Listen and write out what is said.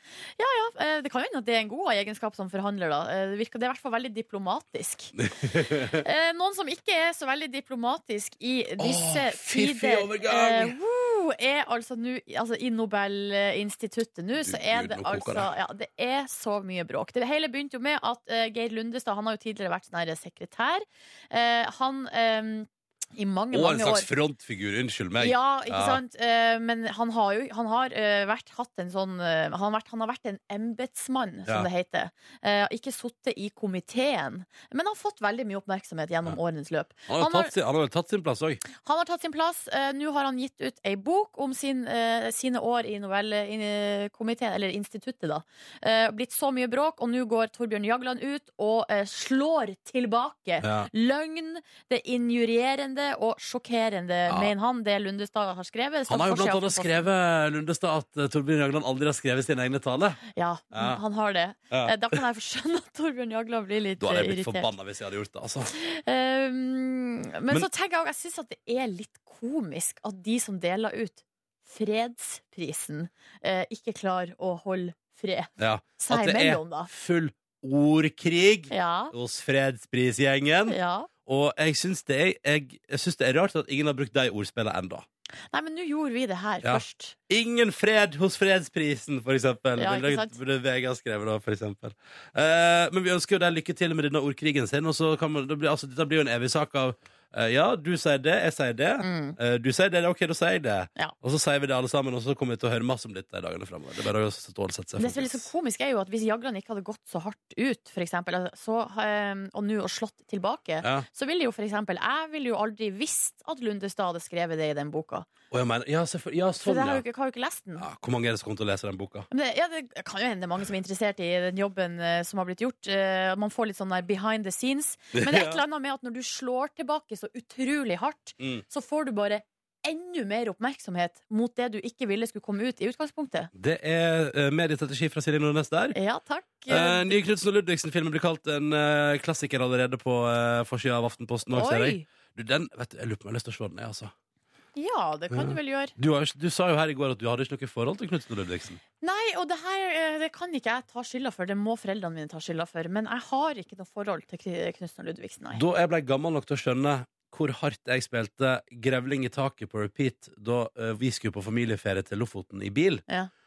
Ja, ja. eh, Det kan jo hende at det er en god egenskap som forhandler, da. Eh, Det, virker, det er i hvert fall veldig diplomatisk. Eh, Noen som ikke er så veldig diplomatisk i disse Åh, fiffig tider overgang! eh, woo, er altså nå altså I Nobelinstituttet nå, Du så er Gud, det nå koker altså ja, Det er så mye bråk. Det hele begynte jo med at eh, Geir Lundestad, han har jo tidligere vært sånn her sekretær. Eh, Han eh, I mange, Og en mange slags år. frontfigur. Unnskyld meg. Ja, ikke Ja. sant? Eh, Men han har jo han har eh, vært hatt en sånn eh, Han har vært, han har vært en embetsmann, Ja. som det heter. Eh, Ikke sittet i komiteen, men han har fått veldig mye oppmerksomhet gjennom årenes løp. Han har han jo har- tatt, sin- han har jo tatt sin plass òg. Han har tatt sin plass. Eh, Nå har han gitt ut ei bok om sin, eh, sine år i novellekomiteen, eller instituttet, da. Eh, blitt så mye bråk, og nå går Torbjørn Jagland ut og eh, slår tilbake. Ja. Løgn, det er injurierende og sjokkerende, Ja. mener han, det Lundestad har skrevet. Det står Han har jo på blant forsiden annet av skrevet Lundestad at eh, Torbjørn Jagland aldri har skrevet sine egne taler. Aftenposten. Ja, Ja. han har det. Ja. Eh, Da kan jeg skjønne at Torbjørn Jagland blir litt Da hadde eh, jeg blitt irritert. forbanna hvis jeg hadde gjort det. Altså. Eh, men, Men- så tenker jeg òg, jeg syns at det er litt komisk at de som deler ut fredsprisen, eh, ikke klarer å holde fred Ja. At seg det er imellom, da. full ordkrig Ja. hos fredsprisgjengen. ja. Og jeg syns det, er- jeg, jeg syns det er rart at ingen har brukt de ordspillene enda Nei, men nå gjorde vi det her Ja. først. Ingen fred hos fredsprisen, for eksempel. Ja, ikke Ville- sant? Burde VG ha skrevet da, for eksempel. Eh, men vi ønsker jo deg lykke til med denne ordkrigen sin. Og så kan man, det blir, altså, dette blir jo en evig sak av eh, Ja, du sier det, jeg sier det. Mm. Eh, du sier det, OK, da sier jeg det. Ja. Og så sier vi det alle sammen, og så kommer vi til å høre masse om dette i dagene framover. Det er bare å stålsette seg. Det som er litt så komisk, er jo at hvis Jagland ikke hadde gått så hardt ut, for eksempel, altså, så, eh, og nå og slått tilbake, Ja. så ville jo for eksempel Jeg ville jo aldri visst at Lundestad hadde skrevet det i den boka. Og jeg mener, ja, selvfø- ja, For sånn, jeg har ja. jo ikke, har jo ikke lest den. ja. Hvor mange er det som kommer til å lese den boka? Men det, ja, det kan jo hende det er mange som er interessert i den jobben eh, som har blitt gjort. Eh, man får litt sånn der behind the scenes. Men det er et eller annet med at når du slår tilbake så utrolig hardt, Mm. så får du bare enda mer oppmerksomhet mot det du ikke ville skulle komme ut i utgangspunktet. Det er eh, mediestrategi fra Silje Nordnes der. Ja, takk. Eh, nye Knudsen og Ludvigsen-filmen blir kalt en eh, klassiker allerede på uh, forsida av Aftenposten. Også, ser jeg. Oi! Du, den, vet du, jeg lurer på om jeg har lyst til å se den. Jeg, altså. Ja, det Mm. kan du vel gjøre. du, har, jo ikke- du sa jo her i går at du hadde ikke noe forhold til Knudsen og Ludvigsen. Nei, og det her eh, det kan ikke jeg ta skylda for. Det må foreldrene mine ta skylda for. Men jeg har ikke noe forhold til Kri- Knutsen og Ludvigsen, nei. Da jeg ble gammel nok til å skjønne hvor hardt jeg spilte grevling i taket på repeat da eh, vi skulle på familieferie til Lofoten i bil. Ja.